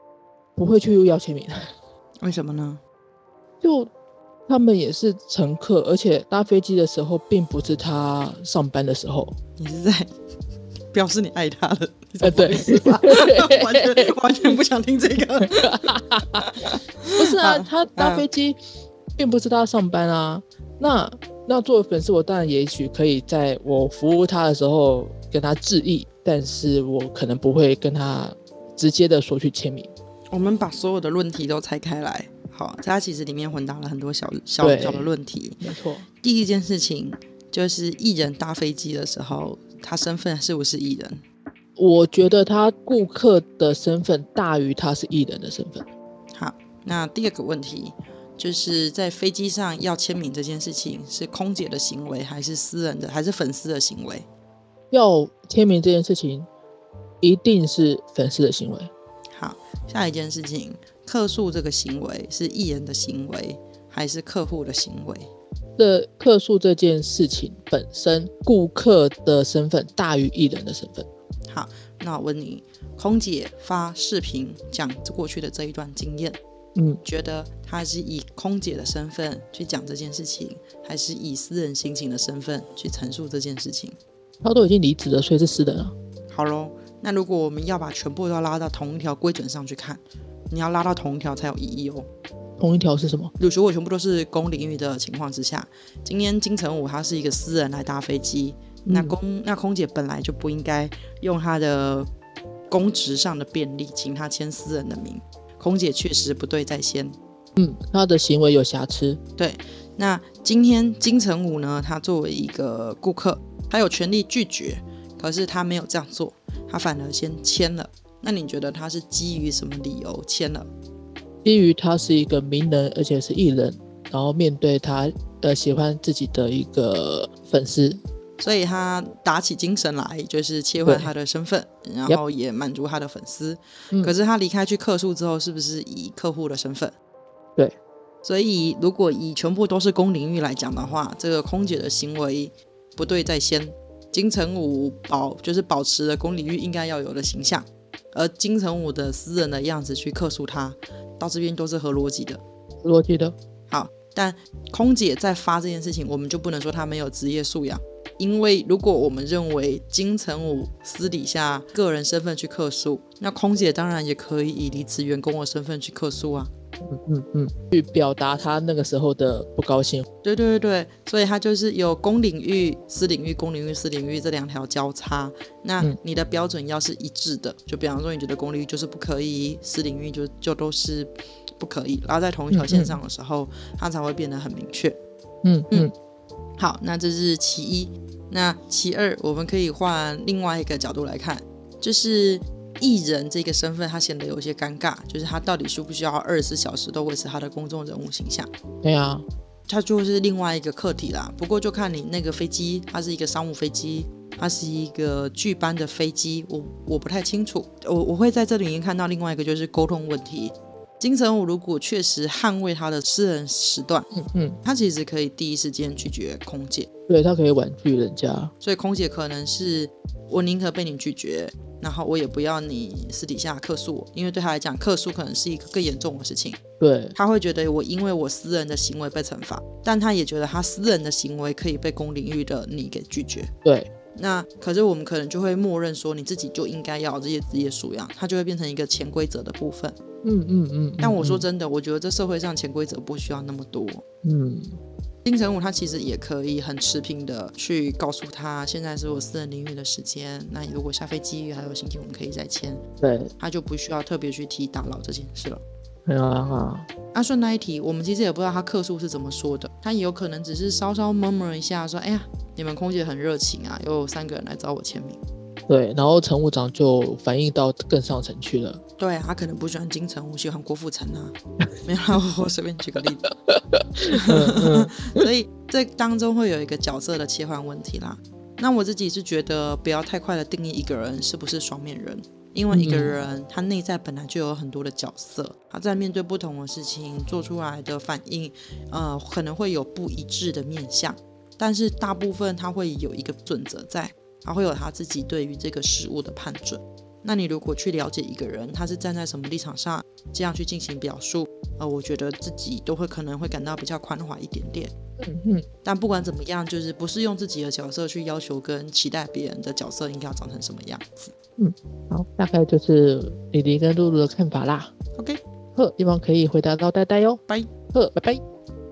不会去要签名。为什么呢？就他们也是乘客，而且搭飞机的时候并不是他上班的时候。你是在 表示你爱他的？你呃，怎对么回 事，啊 完全完全不想听这个。不是啊，嗯他搭飞机并不是他上班啊。那那作为粉丝，我当然也许可以在我服务他的时候跟他致意，但是我可能不会跟他直接的索取签名。我们把所有的论题都拆开来，好，它其实里面混搭了很多小小对小的论题。没错，第一件事情就是艺人搭飞机的时候，他身份是不是艺人？我觉得他顾客的身份大于他是艺人的身份。好，那第二个问题就是在飞机上要签名这件事情，是空姐的行为，还是私人的，还是粉丝的行为？要签名这件事情，一定是粉丝的行为。好，下一件事情，客诉这个行为是艺人的行为，还是客户的行为？这客诉这件事情本身，顾客的身份大于艺人的身份。好，那我问你，空姐发视频讲过去的这一段经验，嗯，觉得她是以空姐的身份去讲这件事情，还是以私人心情的身份去陈述这件事情？他都已经离职了，所以是私人啊。好喽，那如果我们要把全部都要拉到同一条规准上去看，你要拉到同一条才有意义哦。同一条是什么？如如果全部都是公领域的情况之下，今天金城武他是一个私人来搭飞机，那嗯空那空姐本来就不应该用她的公职上的便利，请他签私人的名。空姐确实不对在先。嗯，他的行为有瑕疵。那今天金城武呢，他作为一个顾客，他有权利拒绝，可是他没有这样做，他反而先签了。那你觉得他是基于什么理由签了？基于他是一个名人，而且是艺人，然后面对他呃喜欢自己的一个粉丝，所以他打起精神来，就是切换对他的身份，然后也满足他的粉丝。嗯可是他离开去客诉之后，是不是以客户的身份？对。所以如果以全部都是公领域来讲的话，这个空姐的行为不对在先，金城武保就是保持了公领域应该要有的形象，而金城武的私人的样子去客诉他，到这边都是合逻辑的。逻辑的。好，但空姐在发这件事情，我们就不能说她没有职业素养，因为如果我们认为金城武私底下个人身份去客诉，那空姐当然也可以以离职员工的身份去客诉啊。嗯嗯嗯，去表达他那个时候的不高兴。对对对对，所以它就是有公领域、私领域、公领域、私领域这两条交叉。那嗯你的标准要是一致的，就比方说你觉得公领域就是不可以，私领域就就都是不可以，然后在同一条线上的时候，它才会变得很明确。嗯嗯嗯好，那这是其一。那其二，我们可以换另外一个角度来看，就是艺人这个身份，他显得有些尴尬，就是他到底需不需要二十四小时都维持他的公众人物形象？对啊，它就是另外一个课题啦。不过就看你那个飞机，它是一个商务飞机，它是一个巨班的飞机，我我不太清楚。我我会在这里面看到另外一个就是沟通问题。金城武如果确实捍卫他的私人时段，嗯嗯，他其实可以第一时间拒绝空姐，对他可以婉拒人家。所以空姐可能是我宁可被你拒绝，然后我也不要你私底下客诉我，因为对他来讲，客诉可能是一个更严重的事情。对，他会觉得我因为我私人的行为被惩罚，但他也觉得他私人的行为可以被公领域的你给拒绝。对，那可是我们可能就会默认说你自己就应该要有这些职业素养，它就会变成一个潜规则的部分。嗯嗯嗯。但我说嗯，真的，我觉得这社会上潜规则不需要那么多。嗯，金城武他其实也可以很持平的去告诉他，现在是我私人领域的时间，那如果下飞机还有心情，我们可以再签，对，他就不需要特别去提打扰这件事了。没有啊，阿顺那一题，我们其实也不知道他客诉是怎么说的，他也有可能只是稍稍 murmur 一下，说：“哎呀，你们空姐很热情啊，有三个人来找我签名。对，然后乘务长就反映到更上层去了。”对啊，他可能不喜欢金城武，喜欢郭富城啊。 没有啦，我我随便举个例子。嗯 所以这当中会有一个角色的切换问题啦。那我自己是觉得不要太快的定义一个人是不是双面人，因为一个嗯人他内在本来就有很多的角色，他在面对不同的事情做出来的反应，呃，可能会有不一致的面相，但是大部分他会有一个准则在，他会有他自己对于这个事物的判准。那你如果去了解一个人，他是站在什么立场上，这样去进行表述，呃，我觉得自己都会可能会感到比较宽怀一点点。嗯嗯，但不管怎么样，就是不是用自己的角色去要求跟期待别人的角色应该要长成什么样子。好，大概就是李黎跟露露的看法啦。 OK，呵，希望可以回答到呆呆哟。拜，呵，拜拜。